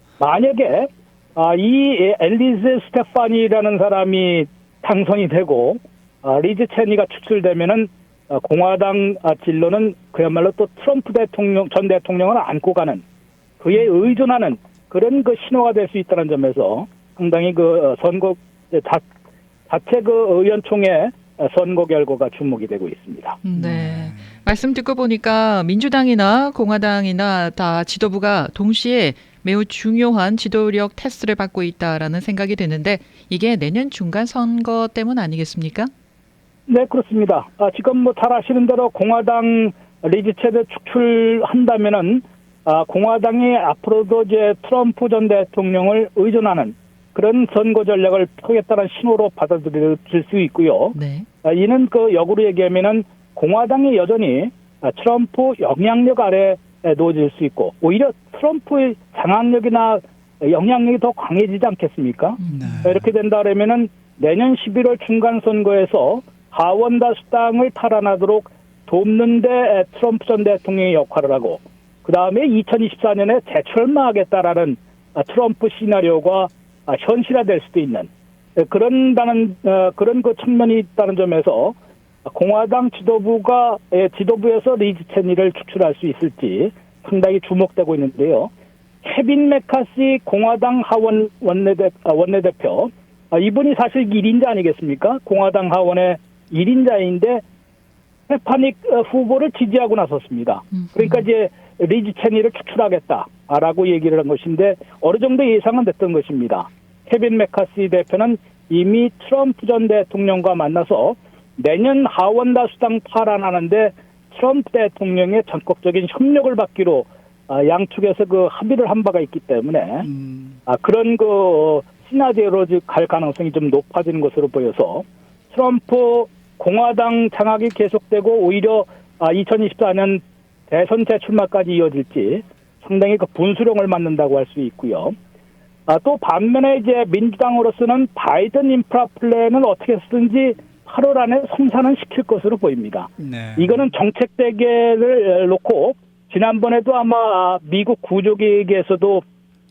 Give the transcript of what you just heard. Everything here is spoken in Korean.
만약에 아, 이 엘리즈 스테파니라는 사람이 당선이 되고 아, 리즈 체니가 추출되면은 아, 공화당 아, 진로는 그야말로 또 트럼프 대통령 전 대통령을 안고 가는 그에 의존하는 그런 그 신호가 될 수 있다는 점에서 상당히 그 어, 선거 자, 자체 그 의원총회 어, 선거 결과가 주목이 되고 있습니다. 네. 말씀 듣고 보니까 민주당이나 공화당이나 다 지도부가 동시에 매우 중요한 지도력 테스트를 받고 있다라는 생각이 드는데 이게 내년 중간 선거 때문 아니겠습니까? 네, 그렇습니다. 아, 지금 뭐 잘 아시는 대로 공화당 리즈 체제 축출한다면은 아, 공화당이 앞으로도 이제 트럼프 전 대통령을 의존하는 그런 선거 전략을 펴겠다는 신호로 받아들일 수 있고요. 네. 아, 이는 그 역으로 얘기하면은 공화당이 여전히 아, 트럼프 영향력 아래 놓여질 수 있고 오히려 트럼프의 장악력이나 영향력이 더 강해지지 않겠습니까? 네. 이렇게 된다면은 내년 11월 중간 선거에서 하원 다 수당을 탈환하도록 돕는데 트럼프 전 대통령의 역할을 하고 그 다음에 2024년에 재출마하겠다라는 아, 트럼프 시나리오가 아, 현실화될 수도 있는 예, 그런다는 어, 그런 그 측면이 있다는 점에서 공화당 지도부가 예, 지도부에서 리즈 체니를 축출할 수 있을지 상당히 주목되고 있는데요. 케빈 메카시 공화당 하원 원내대, 아, 원내대표 아, 이분이 사실 1인자 아니겠습니까? 공화당 하원의 1인자인데 스테파닉 어, 후보를 지지하고 나섰습니다. 음. 그러니까 이제 리즈 체니를 축출하겠다라고 얘기를 한 것인데 어느 정도 예상은 됐던 것입니다. 케빈 메카시 대표는 이미 트럼프 전 대통령과 만나서 내년 하원 다수당 탈환하는데 트럼프 대통령의 전격적인 협력을 받기로 아, 양측에서 그 합의를 한 바가 있기 때문에 음, 아, 그런 그 시나리오로 지- 갈 가능성이 좀 높아지는 것으로 보여서 트럼프 공화당 장악이 계속되고 오히려 아, 2024년 대선 재출마까지 이어질지 상당히 그 분수령을 맞는다고 할 수 있고요. 아, 또 반면에 이제 민주당으로서는 바이든 인프라 플랜은 어떻게 쓰든지 8월 안에 성사는 시킬 것으로 보입니다. 네. 이거는 정책 대결을 놓고 지난번에도 아마 미국 구조계획에서도